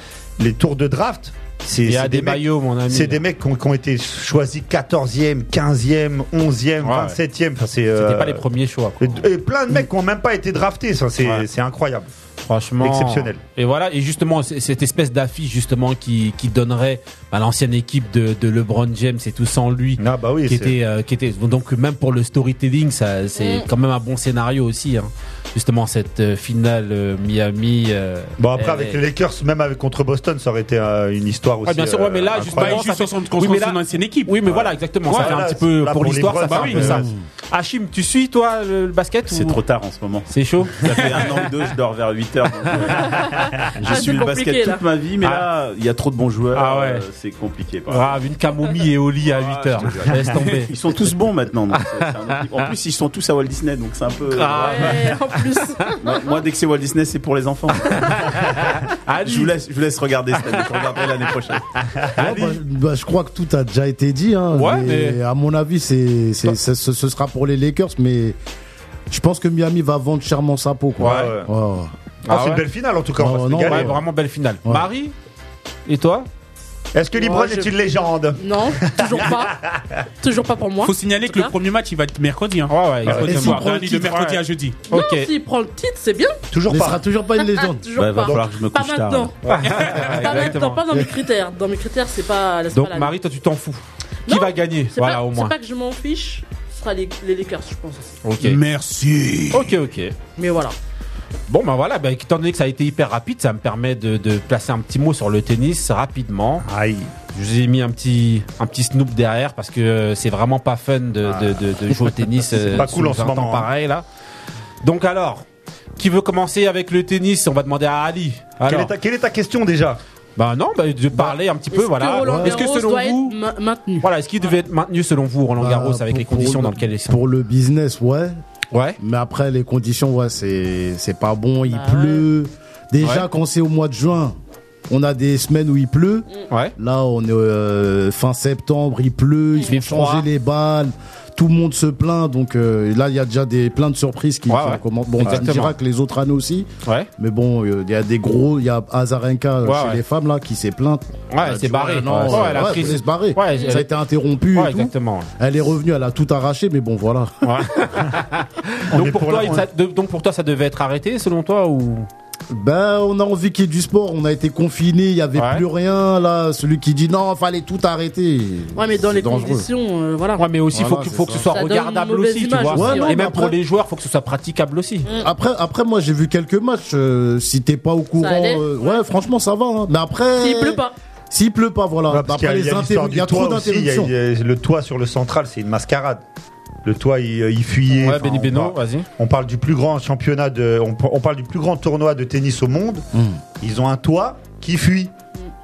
les tours de draft C'est Il y a c'est des maillots, mon ami. C'est des mecs qui ont, qui ont été choisis 14e, 15e, 11e, 27e. Enfin, c'est, euh, C'était pas les premiers choix. quoi. Et, et plein de mecs qui n'ont même pas été draftés. Ça, c'est, Ouais. c'est incroyable. Franchement. Exceptionnel. Et voilà, et justement, c- cette espèce d'affiche justement qui, qui donnerait à l'ancienne équipe de, de LeBron James et tout sans lui. Ah bah oui, qui c'est- était, euh, qui était donc même pour le storytelling, ça c'est Mm. quand même un bon scénario aussi. hein. Justement cette euh, finale euh, Miami. euh, Bon après LA. avec les Lakers, même avec contre Boston, ça aurait été euh, une histoire aussi. Ouais, bien sûr, ouais, mais là, euh, justement, incroyable. juste ça sur son- fait- contre mais son là- ancienne équipe. Oui, mais voilà, exactement. Ouais, ça fait là, un petit peu là, pour pour les l'histoire, ça fait Browns, un bah peu ça. oui, Hachim, tu suis toi le, le basket C'est ou- trop tard en ce moment. C'est chaud. Ça fait un an ou deux, je dors vers 8 heures. donc, euh, je Ah, c'est suis le compliqué, basket là. toute ma vie, mais là, il y a trop de bons joueurs. Ah ouais. euh, c'est compliqué. par Ah, exemple. Grave, Ah, une camomille et au lit à 8 heures. Laisse tomber. Ils sont tous bons maintenant. donc c'est- c'est un autre truc. En plus, ils sont tous à Walt Disney, donc c'est un peu. euh, Ah. Ouais, en plus. Moi, moi, dès que c'est Walt Disney, c'est pour les enfants. je, vous laisse, je vous laisse regarder cette année. Je regarderai l'année prochaine. Ah, Ouais, bah, bah, je crois que tout a déjà été dit. hein, Ouais, mais mais- à mon avis, c'est, Bah. c'est- c'est- ce, ce sera pour les Lakers, mais je pense que Miami va vendre chèrement sa peau. Quoi. Ouais, ouais. Ouais. Ah, c'est Ah ouais. une belle finale en tout cas. on Non, va se Oh. non, régaler. Ouais, vraiment belle finale. Ouais. Marie et toi Est-ce que LeBron Ouais, je- est une légende Non, toujours pas. toujours pas pour moi. Faut signaler En que tout le cas. premier match, il va être mercredi. Hein. Ouais, ouais, Mercredi Et à s'il soir. prend le Lundi, de titre, mercredi ouais. à jeudi. Ok. Bah, Non, s'il prend le titre, c'est bien. Toujours Mais ce pas. sera toujours pas une légende. toujours va pas. falloir que je me Pas couche tard. maintenant. Pas maintenant, Exactement. pas dans mes critères. Dans mes critères, c'est pas. c'est Donc pas la- Marie, toi tu t'en fous. Qui Non, va gagner c'est Voilà pas- au moins. C'est pas que je m'en fiche. Ce sera les, les Lakers, je pense. aussi. Ok. Merci. Ok, ok. Mais voilà. Bon, ben voilà, ben, étant donné que ça a été hyper rapide, ça me permet de, de placer un petit mot sur le tennis rapidement. Aïe. Je vous ai mis un petit, un petit snoop derrière parce que euh, c'est vraiment pas fun de, de- de- de jouer au tennis. euh, Ah. pas cool sous en ce un temps moment, hein. pareil, là. Donc alors, qui veut commencer avec le tennis On va demander à Ali. Quelle Alors, est, ta, quelle est ta question déjà bah non, bah, de parler un petit peu, Est-ce que Roland voilà. Est-ce que Garros selon doit vous. être ma- maintenu Voilà, est-ce qu'il devait être maintenu selon vous, Roland Garros, Bah, avec pour- les conditions pour dans le- lesquelles ils sont Pour le business, ouais. Ouais. Mais après, les conditions, ouais, c'est, c'est pas bon. Il Bah pleut. Déjà, Ouais. quand c'est au mois de juin, on a des semaines où il pleut. Mm. Ouais. Là, on est euh, fin septembre, il pleut, il fait faut changer froid. les balles. Tout le monde se plaint, donc euh, là il y a déjà des plein de surprises qui, Ouais, qui ouais. commencent. Bon, on Exactement. dira que les autres années aussi, Ouais. mais bon, euh, il y a des gros, il y a Azarenka euh, Ouais, chez ouais. les femmes là qui s'est plainte. Ouais, elle s'est barrée. Euh, Non, Ouais, ouais, elle a pris- faisait se barrer. Ouais, elle- ça a été interrompu. Ouais, et tout. exactement. Elle est revenue, elle a tout arraché, mais bon voilà. Donc est pour, pour toi, la- il- ça- de- donc pour toi, ça devait être arrêté selon toi ou Ben, on a envie qu'il y ait du sport. On a été confinés, il n'y avait Ouais. plus rien. Là, celui qui dit non, fallait tout arrêter. Ouais, mais dans C'est les dangereux. conditions, euh, voilà. Ouais, mais aussi Voilà, faut que c'est faut que ça. ce soit Ça donne une regardable mauvaise aussi, tu image vois. aussi, Ouais, non, et mais même pour après- les joueurs, faut que ce soit praticable aussi. Mm. Après, après, moi, j'ai vu quelques matchs. euh, si t'es pas au courant, allait euh, ouais, franchement, ça va. hein. Mais après, S'il pleut pas. s'il pleut pas, voilà. Ouais, parce après, qu'il y a- les il y a l'histoire interru- il y a du trop toit aussi, il y a- d'interruptions. il y a- Le toit sur le central, c'est une mascarade. Le toit, il, euh, il fuyait. Ouais, Enfin, Benny on Beno, parle- vas-y. On parle du plus grand championnat de, on, on parle du plus grand tournoi de tennis au monde. bah. Hmm. Ils ont un toit qui fuit.